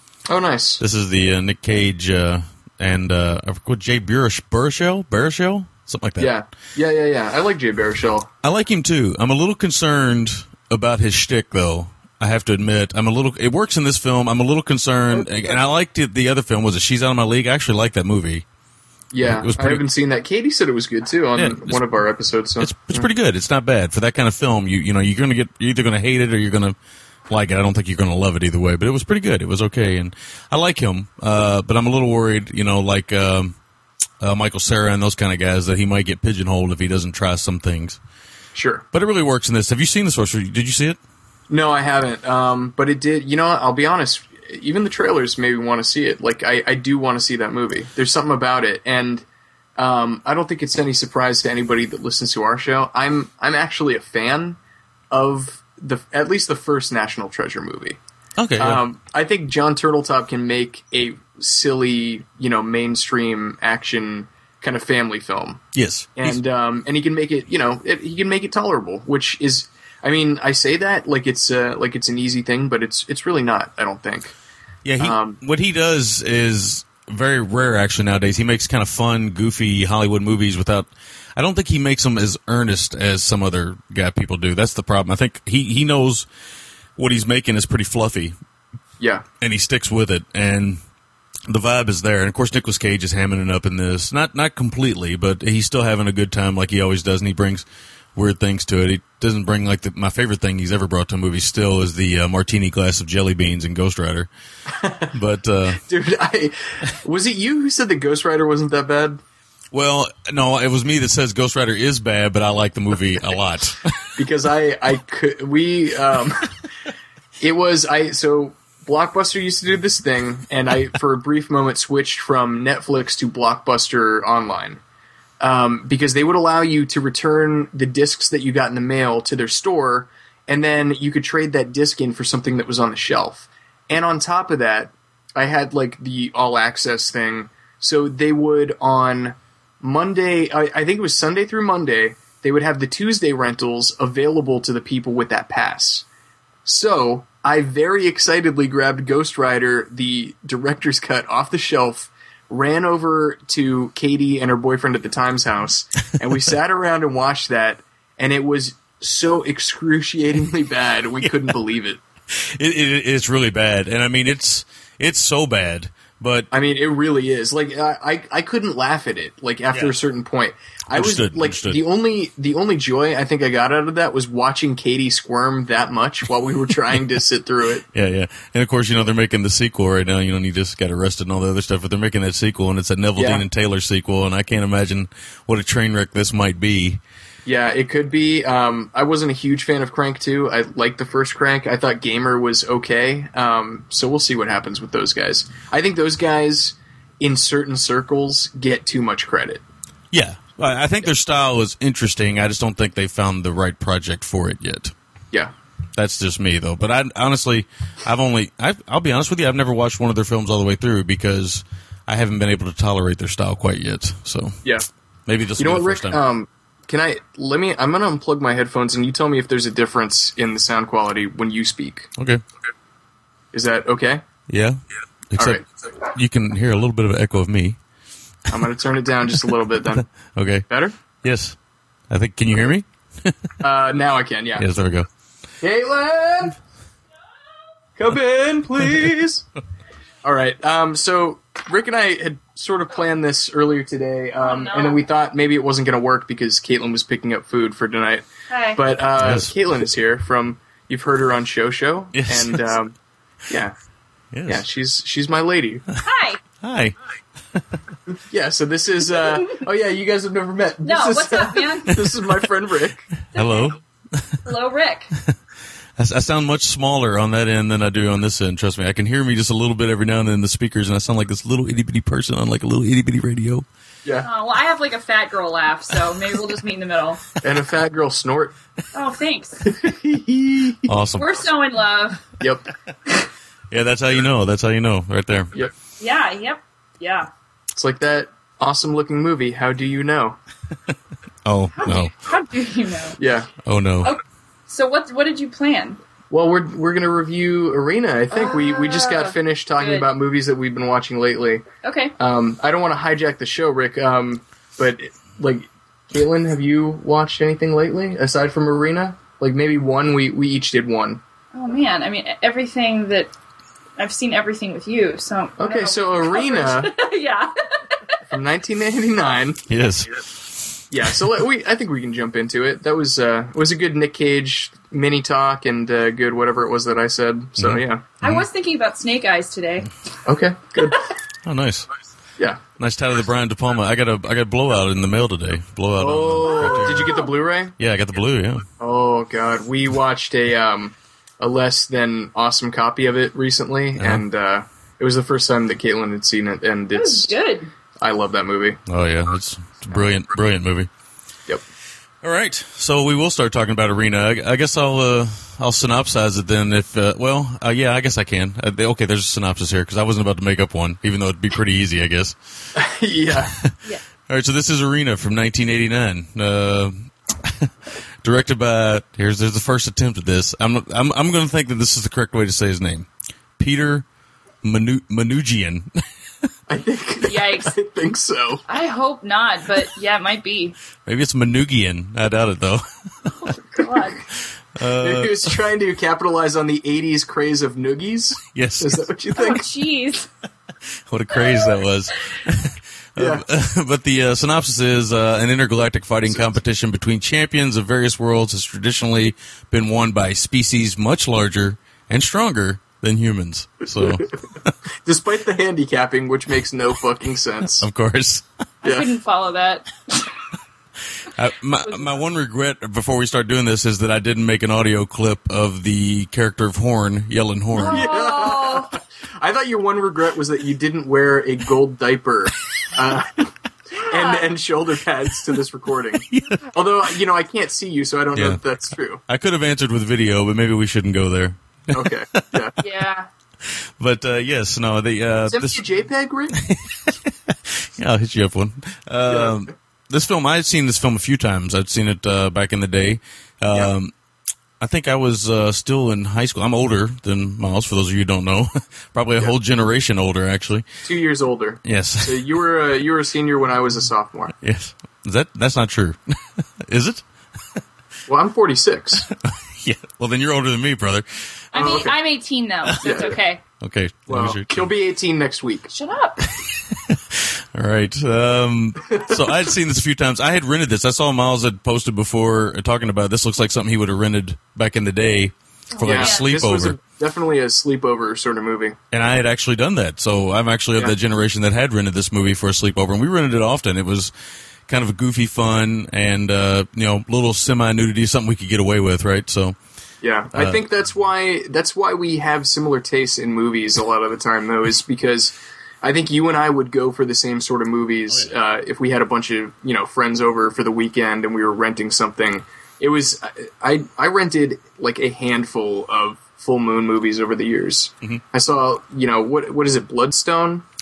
Oh, nice. This is the uh, Nick Cage uh, and uh, I forget what Jay Burish, Burishell, Burishell, something like that. Yeah, yeah, yeah, yeah. I like Jay Baruchel. I like him too. I'm a little concerned about his shtick, though. I have to admit, I'm a little. It works in this film. I'm a little concerned, and I liked it. The other film was it She's Out of My League. I actually like that movie. Yeah, It was I pretty- haven't seen that. Katie said it was good too on Yeah, it's- one of our episodes. So It's it's pretty good. It's not bad for that kind of film. You you know you're gonna get you're either gonna hate it or you're gonna like it. I don't think you're gonna love it either way. But it was pretty good. It was okay, and I like him. Uh, but I'm a little worried. You know, like um, uh, Michael Sarah and those kind of guys that he might get pigeonholed if he doesn't try some things. sure. But it really works in this. Have you seen the sorcerer? Did you see it? No, I haven't. Um, but it did. You know, I'll be honest. Even the trailers made me want to see it. Like, I, I do want to see that movie. There's something about it, and um, I don't think it's any surprise to anybody that listens to our show. I'm I'm actually a fan of the at least the first National Treasure movie. Okay. yeah. Um, I think John Turtletop can make a silly, you know, mainstream action kind of family film yes. and um, and he can make it you know it, he can make it tolerable which is i mean i say that like it's uh, like it's an easy thing but it's it's really not i don't think Yeah, he, Um, what he does is very rare actually nowadays. He makes kind of fun, goofy Hollywood movies without. I don't think he makes them as earnest as some other guy people do. That's the problem. I think he he knows what he's making is pretty fluffy, yeah and he sticks with it, and the vibe is there. And of course, Nicolas Cage is hamming it up in this, not not completely, but he's still having a good time like he always does, and he brings weird things to it. He doesn't bring like the, my favorite thing he's ever brought to a movie. Still, is the uh, martini glass of jelly beans in Ghost Rider, but. Uh, dude i was it you who said that ghost rider wasn't that bad Well, no, it was me that says Ghost Rider is bad, but I like the movie a lot. because i i could we um it was i so blockbuster used to do this thing and i for a brief moment switched from netflix to blockbuster online Um, because they would allow you to return the discs that you got in the mail to their store, and then you could trade that disc in for something that was on the shelf. And on top of that, I had like the all access thing. So they would on Monday, I, I think it was Sunday through Monday, they would have the Tuesday rentals available to the people with that pass. So I very excitedly grabbed Ghost Rider, the director's cut, off the shelf, ran over to Katie and her boyfriend at the Times house, and we sat around and watched that, and it was so excruciatingly bad we couldn't believe it. it, it, it's really bad, and I mean it's it's so bad. But I mean, it really is. Like I, I, I couldn't laugh at it. Like after Yeah. a certain point, I Understood, was like understood. the only the only joy I think I got out of that was watching Katie squirm that much while we were trying to sit through it. yeah, yeah, and of course you know they're making the sequel right now. You know, and he just got arrested and all the other stuff, but they're making that sequel, and it's a Neville Yeah. Dean and Taylor sequel, and I can't imagine what a train wreck this might be. Yeah, it could be. Um, I wasn't a huge fan of Crank 2. I liked the first Crank. I thought Gamer was okay. Um, so we'll see what happens with those guys. I think those guys, in certain circles, get too much credit. Yeah, I, I think their style is interesting. I just don't think they found the right project for it yet. Yeah. That's just me though. But I honestly, I've only I've, I'll be honest with you, I've never watched one of their films all the way through because I haven't been able to tolerate their style quite yet. So Yeah. maybe this You will know be what, the first Rick? time. Um, can I let me? I'm gonna unplug my headphones, and you tell me if there's a difference in the sound quality when you speak. okay. Is that okay? Yeah. All Except right. you can hear a little bit of an echo of me. I'm gonna turn it down just a little bit. Then Okay. better? Yes. I think. Can you hear me? Uh, now I can. Yeah. Yes. There we go. Caitlin, come in, please. All right. Um, so Rick and I had sort of planned this earlier today, um, and then we thought maybe it wasn't going to work because Caitlin was picking up food for tonight. Hi. But uh, Yes. Caitlin is here from you've heard her on Show Show, Yes. and um, yeah, Yes. yeah, she's she's my lady. Hi. Hi. Yeah. So this is. Uh, oh yeah, you guys have never met. No, This is, what's up, man? This is my friend Rick. Hello. Hello, Rick. Uh, I, s- I sound much smaller on that end than I do on this end. Trust me, I can hear me just a little bit every now and then in the speakers, and I sound like this little itty bitty person on like a little itty bitty radio. Yeah, Oh, well, I have like a fat girl laugh, so maybe we'll just meet in the middle. and a fat girl snort. Oh, thanks. Awesome. We're so in love. Yep. Yeah, that's how you know. That's how you know, right there. Yep. Yeah, yep, yeah. It's like that awesome looking movie, How Do You Know? Oh no! How do you know? Yeah. Oh no! So what what did you plan? Well, we're we're gonna review Arena. I think we we just got finished talking Ah, good. about movies that we've been watching lately. Okay. Um, I don't want to hijack the show, Rick. Um, but like, Caitlin, have you watched anything lately aside from Arena? Like maybe one. We we each did one. Oh man, I mean everything that I've seen everything with you. So I don't Okay, know. so Arena yeah, from 1989. Yes. Yeah, so let, we I think we can jump into it. That was uh was a good Nick Cage mini talk and uh, good whatever it was that I said. So Mm-hmm. yeah, I was thinking about Snake Eyes today. okay, good. Oh, nice. Yeah. Nice title to Brian De Palma. I got a I got a blowout in the mail today. Blowout. on- Oh, did you get the Blu-ray? yeah, I got the blue. Yeah. Oh god, we watched a um a less than awesome copy of it recently, Uh-huh. and uh, it was the first time that Caitlin had seen it, and It was it's good. I love that movie. Oh yeah, it's, it's a brilliant, brilliant movie. Yep. All right, so we will start talking about Arena. I, I guess I'll uh, I'll synopsize it then. If uh, well, uh, yeah, I guess I can. Uh, they- okay, there's a synopsis here because I wasn't about to make up one, even though it'd be pretty easy, I guess. yeah. All right, so this is Arena from 1989, uh, directed by. Here's there's the first attempt at this. I'm I'm I'm going to think that this is the correct way to say his name, Peter Manu- Manugian. I think Yikes! I think so. I hope not, but yeah, it might be. Maybe it's Manugian. I doubt it though. God. Uh, he was trying to capitalize on the '80s craze of noogies. yes, Is that what you Oh, think? jeez. what a craze that was. Um, yeah. but the uh, synopsis is uh, an intergalactic fighting competition between champions of various worlds has traditionally been won by species much larger and stronger than humans. So, Despite the handicapping, which makes no fucking sense. of course. I couldn't follow that. I, my, my one regret before we start doing this is that I didn't make an audio clip of the character of Horn, yelling Horn. Oh, I thought your one regret was that you didn't wear a gold diaper uh, and and shoulder pads to this recording. Although you know I can't see you, so I don't know Yeah. if that's true. I could have answered with video, but maybe we shouldn't go there. Okay, yeah. yeah. But uh, yes, no, the uh, Is that this, your JPEG, Rick? Yeah, I'll hit you up one. Um, This film, I had seen this film a few times. I'd seen it uh, back in the day. Um, I think I was uh, still in high school. I'm older than Miles, for those of you who don't know. Probably a whole generation older, actually. Two years older. Yes. So you were uh, you were a senior when I was a sophomore. yes. Is that That's not true. Is it? Well, I'm 46. Yeah. Well, then you're older than me, brother. I mean, Oh, okay. I'm 18 now, so it's Yeah. okay. Okay. that was Well, your- he'll be 18 next week. Shut up. All right. Um, so I had seen this a few times. I had rented this. I saw Miles had posted before uh, talking about it. this. Looks like something he would have rented back in the day for like yeah, a This was sleepover. a, definitely a sleepover sort of movie. And I had actually done that. So I'm actually of Yeah. that generation that had rented this movie for a sleepover. And we rented it often. It was kind of a goofy fun and, uh, you know, little semi nudity, something we could get away with, right? So, Yeah, Uh, I think that's why that's why we have similar tastes in movies a lot of the time, though, is because I think you and I would go for the same sort of movies Oh, uh, if we had a bunch of you know friends over for the weekend and we were renting something. It was I I rented like a handful of full moon movies over the years. Mm-hmm. I saw you know what what is it Bloodstone